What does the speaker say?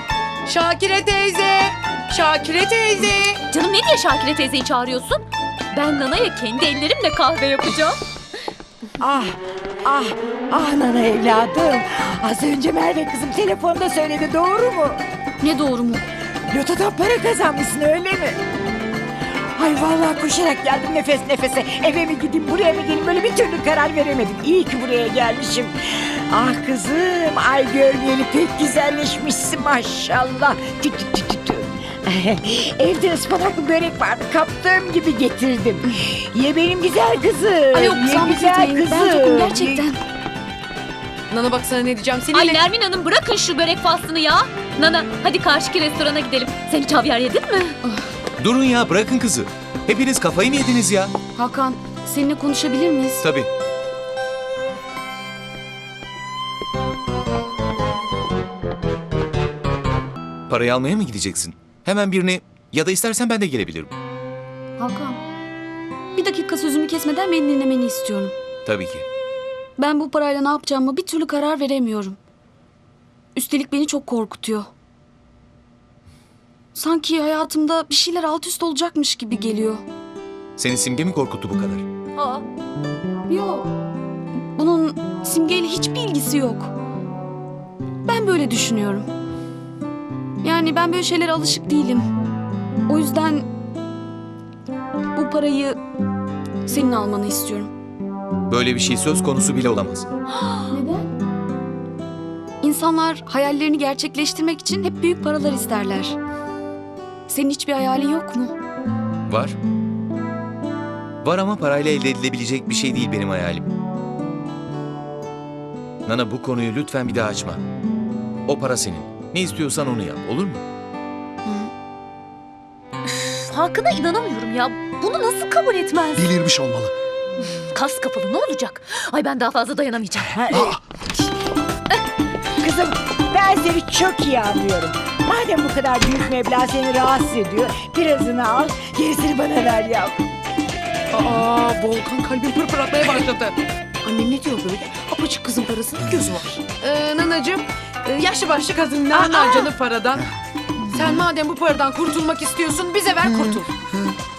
Şakire teyze. Şakire teyze. Canım ne diye Şakire teyzeyi çağırıyorsun? Ben Nana'ya kendi ellerimle kahve yapacağım. Ah, ah, ah nana evladım. Az önce Merve kızım telefonda söyledi doğru mu? Ne doğru mu? Lotodan para kazanmışsın öyle mi? Ay vallahi koşarak geldim nefes nefese. Eve mi gideyim buraya mı geleyim böyle bir türlü karar veremedim. İyi ki buraya gelmişim. Ah kızım ay görmeyeli pek güzelleşmişsin maşallah. Tü tü tü tü tü. Evde ıspanaklı börek vardı kaptığım gibi getirdim. Ye benim güzel kızım. Ay yok ye zahmet güzel etmeyin. Ben tokum gerçekten. Nana bak sana ne diyeceğim. Seninle... Ay Nermin Hanım bırakın şu börek faslını ya. Nana hadi karşıki restorana gidelim. Sen hiç havyar yedin mi? Durun ya bırakın kızı. Hepiniz kafayı mı yediniz ya? Hakan, seninle konuşabilir miyiz? Tabii. Parayı almaya mı gideceksin? Hemen birini ya da istersen ben de gelebilirim. Hakan, bir dakika sözümü kesmeden beni dinlemeni istiyorum. Tabii ki. Ben bu parayla ne yapacağımı bir türlü karar veremiyorum. Üstelik beni çok korkutuyor. Sanki hayatımda bir şeyler alt üst olacakmış gibi geliyor. Seni simge mi korkuttu bu kadar? Aa, Yok. Bunun simgeyle hiçbir ilgisi yok. Ben böyle düşünüyorum. Yani ben böyle şeylere alışık değilim. O yüzden bu parayı senin almanı istiyorum. Böyle bir şey söz konusu bile olamaz. Neden? İnsanlar hayallerini gerçekleştirmek için hep büyük paralar isterler. Senin hiçbir hayalin yok mu? Var. Var ama parayla elde edilebilecek bir şey değil benim hayalim. Nana bu konuyu lütfen bir daha açma. O para senin. Ne istiyorsan onu yap, olur mu? Hakan'a inanamıyorum ya. bunu nasıl kabul etmez? Delirmiş olmalı. Kas kapalı ne olacak? Ay ben daha fazla dayanamayacağım. Ha, e, Kızım ben seni çok iyi anlıyorum. Madem bu kadar büyük meblağ seni rahatsız ediyor, birazını al, gerisini bana ver ya. Aa Volkan kalbim pırpır atmaya başladı. Annem ne diyor böyle? Apaçık kızın parasında gözü var. Ee, nanacığım e, yaşlı başlı kadın ne anlar canım paradan? Sen madem bu paradan kurtulmak istiyorsun bize ver kurtul.